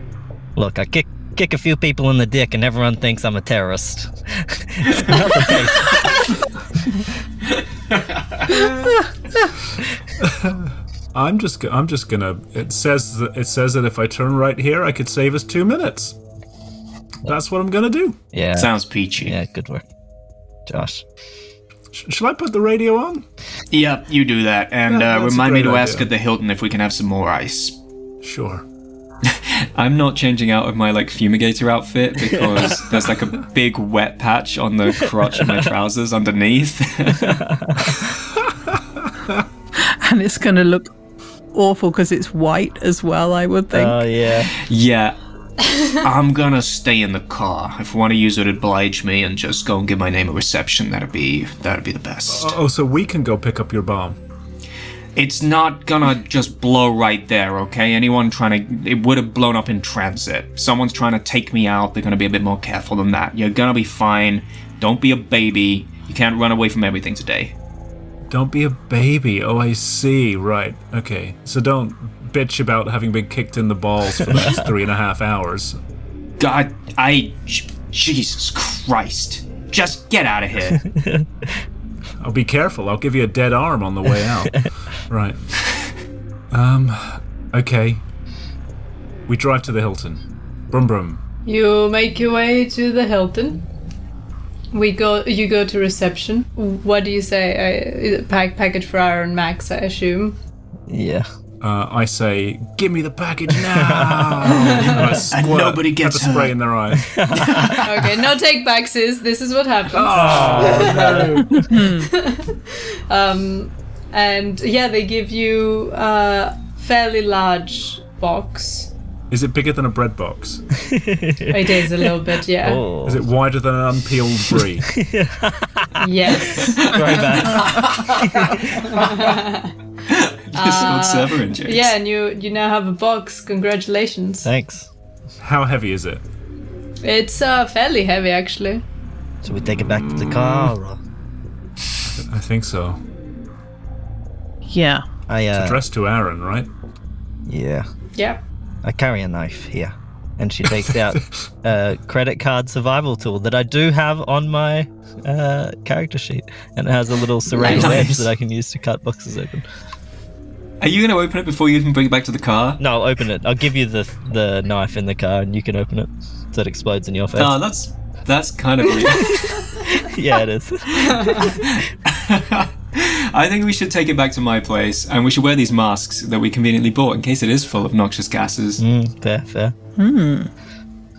Look, I kick kick a few people in the dick and everyone thinks I'm a terrorist. It's not the case. I'm just go- I'm just gonna. It says that it says that if I turn right here, I could save us two minutes. That's what I'm gonna do. Yeah. Sounds peachy. yeah, good work. Josh. Sh- shall I put the radio on? Yep, you do that. And Yeah, uh, that's a remind me to great ask idea. at the Hilton if we can have some more ice. Sure. I'm not changing out of my like fumigator outfit because there's like a big wet patch on the crotch of my trousers underneath. And it's going to look awful because it's white as well, I would think. Oh yeah. yeah. I'm gonna stay in the car. If one of you would oblige me and just go and give my name a reception, that'd be that'd be the best. Oh, so we can go pick up your bomb. It's not gonna just blow right there, okay? Anyone trying to. It would have blown up in transit. Someone's trying to take me out, they're gonna be a bit more careful than that. You're gonna be fine. Don't be a baby. You can't run away from everything today. Don't be a baby. Oh, I see. Right. Okay. So don't bitch about having been kicked in the balls for the last three and a half hours. God, I. j- Jesus Christ. Just get out of here. I'll be careful. I'll give you a dead arm on the way out. right. Um. Okay. We drive to the Hilton. Brum brum. You make your way to the Hilton. We go. You go to reception. What do you say? Uh, pack package for Iron Max, I assume. Yeah. Uh, I say, give me the package now. and I squirt nobody gets pepper spray hurt. in their eyes. Okay, no take back, sis. This is what happens. um, and yeah, they give you a fairly large box. Is it bigger than a bread box? It is a little bit, yeah. Oh. Is it wider than an unpeeled brie? Yes. Just old server injuries. Yeah, and you you now have a box. Congratulations. Thanks. How heavy is it? It's uh, fairly heavy, actually. Should we take it back to the car or I think so. Yeah. I uh, Addressed to Aaron, right? yeah. Yeah. I carry a knife here. And she takes out a credit card survival tool that I do have on my uh, character sheet. And it has a little serrated Nice. edge that I can use to cut boxes open. Are you going to open it before you even bring it back to the car? No, open it. I'll give you the the knife in the car and you can open it so it explodes in your face. Oh, that's. That's kind of weird. yeah, it is. I think we should take it back to my place and we should wear these masks that we conveniently bought in case it is full of noxious gases. Mm, fair, fair.